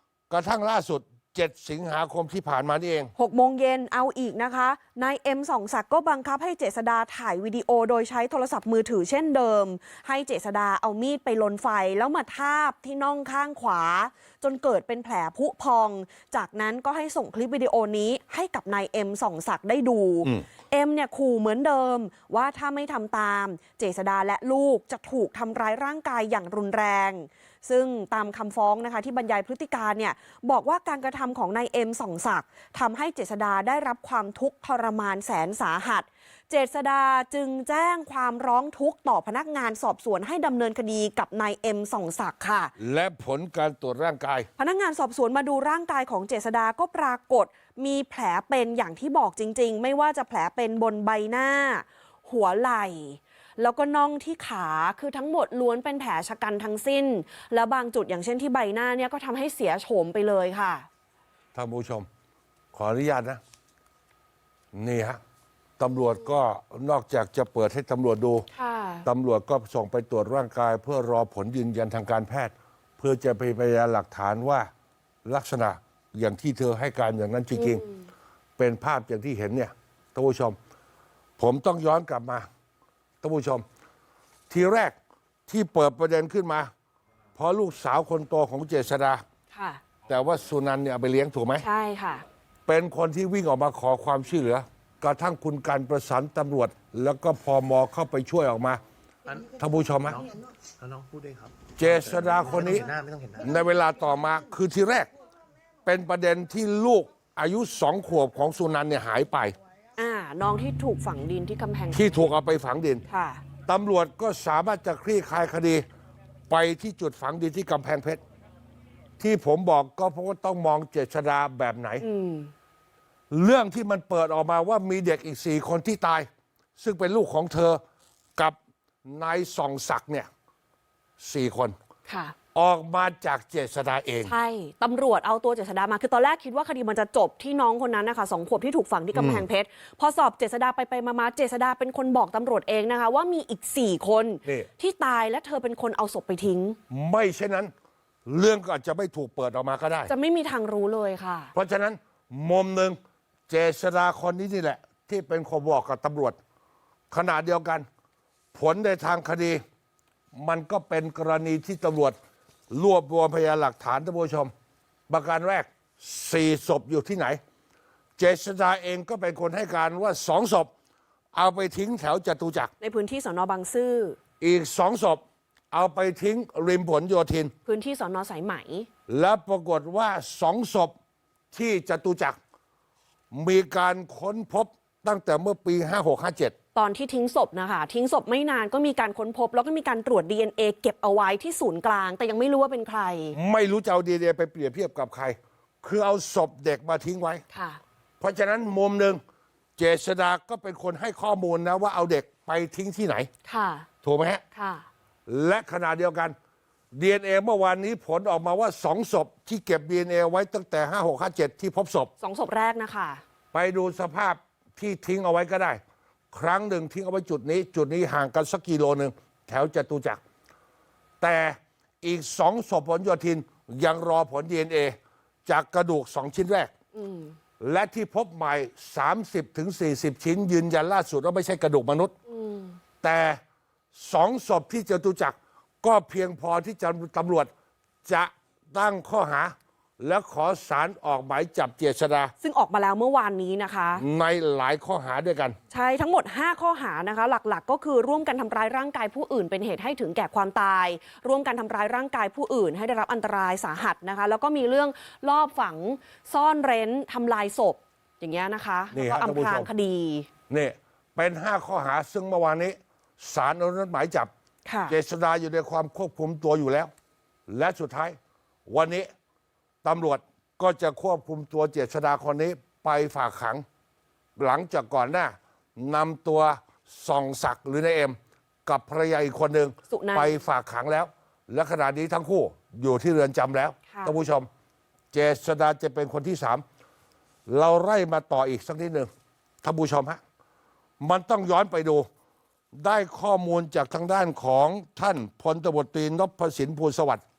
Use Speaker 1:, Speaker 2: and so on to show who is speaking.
Speaker 1: กระทั่งล่าสุด 7 สิงหาคมที่ผ่านมานี่เอง
Speaker 2: 6โมงเย็นเอาอีกนะคะนายเอ็มส่องศักดิ์ก็บังคับให้เจษดาถ่ายวิดีโอโดยใช้โทรศัพท์มือถือเช่นเดิม ให้เจษดาเอามีดไปลนไฟแล้วมาทาบที่น่องข้างขวา จนเกิดเป็นแผลผุพอง จากนั้นก็ให้ส่งคลิปวิดีโอนี้ให้กับนายเอ็มส่องศักดิ์ได้ดู
Speaker 1: อืม
Speaker 2: เอ็มเนี่ยขู่เหมือนเดิม ว่าถ้าไม่ทำตาม เจษดาและลูกจะถูกทำร้ายร่างกายอย่างรุนแรง ซึ่งตามคำฟ้องนะคะที่บรรยายพฤติการเนี่ยบอกว่าการกระทำของนายเอ็มส่องศักดิ์ทำให้เจษดาได้รับความทุกข์ทรมานแสนสาหัส เจษดาจึงแจ้งความร้องทุกข์ต่อพนักงานสอบสวนให้ดำเนินคดีกับนายเอ็มส่องศักดิ์ค่ะ
Speaker 1: และผลการตรวจร่างกาย
Speaker 2: พนักงานสอบสวนมาดูร่างกายของเจษดาก็ปรากฏ มีแผลเป็นอย่างที่บอกจริง ๆ ไม่ว่าจะแผลเป็นบนใบหน้า หัวไหล่ แล้วก็น่องที่ขาคือทั้งหมดล้วนเป็นแผลชะกันทั้งสิ้น แล้วบางจุดอย่างเช่นที่ใบหน้าเนี่ยก็ทำให้เสียโฉมไปเลยค่ะ
Speaker 1: ท่านผู้ชม ขออนุญาตนะ นี่ฮะตำรวจก็นอกจากจะเปิดให้ตำรวจดู
Speaker 2: ค่ะ
Speaker 1: ตำรวจก็ส่งไปตรวจร่างกาย เพื่อรอผลยืนยันทางการแพทย์ เพื่อจะไปพยานหลักฐานว่าลักษณะอย่างที่เธอให้การอย่างนั้นจริงๆ เป็นภาพอย่างที่เห็นเนี่ยท่านผู้ชม ผมต้องย้อนกลับมา ท่านผู้ชม ทีแรกที่เปิดประเด็นขึ้นมา เพราะลูกสาวคนโตของเจษดา
Speaker 2: ค่ะ
Speaker 1: แต่ว่าสุนันท์เนี่ยเอาไปเลี้ยงถูกไหม
Speaker 2: ใช่ค่ะ
Speaker 1: เป็นคนที่วิ่งออกมาขอความช่วยเหลือกระทั่งคุณการประสานตำรวจ แล้วก็พอมอเข้าไปช่วยออกมา
Speaker 3: อัน
Speaker 1: ท่านผู้ชมฮะ
Speaker 3: น้องเอาน้องพูดด้วยครับ
Speaker 1: เจษดาคนนี้
Speaker 3: ไม่ต้องเห็นหน้าไม่ต้องเห็นหน้า
Speaker 1: ในเวลาต่อมาคือที่แรก เป็นประเด็นที่ลูกอายุสองขวบของสุนันท์เนี่ยหายไป
Speaker 2: อ่าน้องที่ถูกฝังดินที่กำแพง
Speaker 1: ที่ถูกเอาไปฝังดิน
Speaker 2: ค่ะ
Speaker 1: ตำรวจก็สามารถจะคลี่คลายคดี ไปที่จุดฝังดินที่กำแพงเพชรที่ผมบอกก็เพราะว่าต้องมองเจษดาแบบไหน
Speaker 2: อืม
Speaker 1: เรื่องที่มันเปิดออกมาว่ามีเด็กอีกสี่คนที่ตาย ซึ่งเป็นลูกของเธอกับนายส่องศักดิ์เนี่ยสี่คน
Speaker 2: ค่ะ
Speaker 1: ออกมาจากเจษดาเอง
Speaker 2: ใช่ตำรวจเอาตัวเจษดามา คือตอนแรกคิดว่าคดีมันจะจบที่น้องคนนั้นนะคะสองขวบที่ถูกฝังที่กำแพงเพชร พอสอบเจษดาไปไปมามาเจษดาเป็นคนบอกตำรวจเองนะคะ ว่ามีอีกสี่คน
Speaker 1: นี่
Speaker 2: ที่ตายและเธอเป็นคนเอาศพไปทิ้ง
Speaker 1: ไม่เช่นนั้น เรื่องก็อาจจะไม่ถูกเปิดออกมาก็ได้
Speaker 2: จะไม่มีทางรู้เลยค่ะ
Speaker 1: เพราะฉะนั้นมุมหนึ่งเจษดาคนนี้นี่แหละ ที่เป็นคนบอกกับตำรวจ ขณะเดียวกัน ผลในทางคดี มันก็เป็นกรณีที่ตำรวจ รวบรวมพยานหลักฐานท่านผู้ชม ประการแรกสี่ศพอยู่ที่ไหน เจษดาเองก็เป็นคนให้การว่าสองศพ เอาไปทิ้งแถวจตุจักร
Speaker 2: ในพื้นที่สนบางซื่อ
Speaker 1: อีกสองศพ เอาไปทิ้งริมผลโยธิน
Speaker 2: พื้นที่สนสายไหม
Speaker 1: แล้วปรากฏว่าสองศพที่จตุจักร มีการค้นพบตั้งแต่เมื่อปี 5657
Speaker 2: ตอนที่ทิ้งศพนะคะ ทิ้งศพไม่นานก็มีการค้นพบ แล้วก็มีการตรวจ DNA เก็บเอาไว้ที่ศูนย์กลาง แต่ยังไม่รู้ว่าเป็นใคร
Speaker 1: ไม่รู้จะเอาดีเไปเปรียบเทียบกับใคร คือเอาศพเด็กมาทิ้งไว้
Speaker 2: ค่ะ
Speaker 1: เพราะฉะนั้นมุมหนึ่งเจษดาก็เป็นคนให้ข้อมูลนะว่าเอาเด็กไปทิ้งที่ไหน
Speaker 2: ค่ะ
Speaker 1: ถูกไหมฮะ
Speaker 2: ค่ะ
Speaker 1: และขณะเดียวกัน DNA เมื่อวานนี้ผลออกมาว่าสองศพที่เก็บ DNA ไว้ตั้งแต่ 5657 ที่พบศพ
Speaker 2: สองศพแรกนะคะ
Speaker 1: ไปดูสภาพที่ทิ้งเอาไว้ก็ได้ ครั้งหนึ่งทิ้งเอาไว้จุดนี้ จุดนี้ห่างกันสักกิโลหนึ่งแถวจตุจักร แต่อีกสองศพผลโยธินยังรอผล DNA จากกระดูกสองชิ้นแรก และที่พบใหม่ 30ถึง40 ชิ้น ยืนยันล่าสุดว่าไม่ใช่กระดูกมนุษย์ แต่สองศพที่จตุจักรก็เพียงพอที่จะตำรวจจะตั้งข้อหา และขอสารออกหมายจับเจษดา
Speaker 2: ซึ่งออกมาแล้วเมื่อวานนี้นะคะ
Speaker 1: ในหลายข้อหาด้วยกัน
Speaker 2: ใช่ทั้งหมด 5 ข้อหานะคะ หลักๆ ก็คือร่วมกันทำร้ายร่างกายผู้อื่น เป็นเหตุให้ถึงแก่ความตาย ร่วมกันทำร้ายร่างกายผู้อื่น ให้ได้รับอันตรายสาหัสนะคะ แล้วก็มีเรื่องลอบฝังซ่อนเร้นทำลายศพ อย่างเงี้ยนะคะ
Speaker 1: นี่
Speaker 2: แล้วก็
Speaker 1: ฮะท่านผู้
Speaker 2: อำพ
Speaker 1: ชม
Speaker 2: รางคดี
Speaker 1: นี่เป็นห้าข้อหาซึ่งเมื่อวานนี้สารอนุมัติหมายจับ
Speaker 2: ค่ะ
Speaker 1: เจษดาอยู่ในความควบคุมตัวอยู่แล้ว และสุดท้าย วันนี้ ตำรวจก็จะควบคุมตัวเจษดาคนนี้ไปฝากขัง หลังจากก่อนหน้านำตัวส่องศักดิ์หรือนายเอ็ม กับภรรยาอีกคนหนึ่ง
Speaker 2: สุนันท์
Speaker 1: ไปฝากขังแล้ว และขณะนี้ทั้งคู่อยู่ที่เรือนจำแล้ว
Speaker 2: ค่ะ
Speaker 1: ท่านผู้ชม เจษดาจะเป็นคนที่สามเราไล่มาต่ออีกสักนิดหนึ่งท่านผู้ชมฮะมันต้องย้อนไปดู ได้ข้อมูลจากทางด้านของท่านพลตบตรีนพสินภูลสวัสดิ์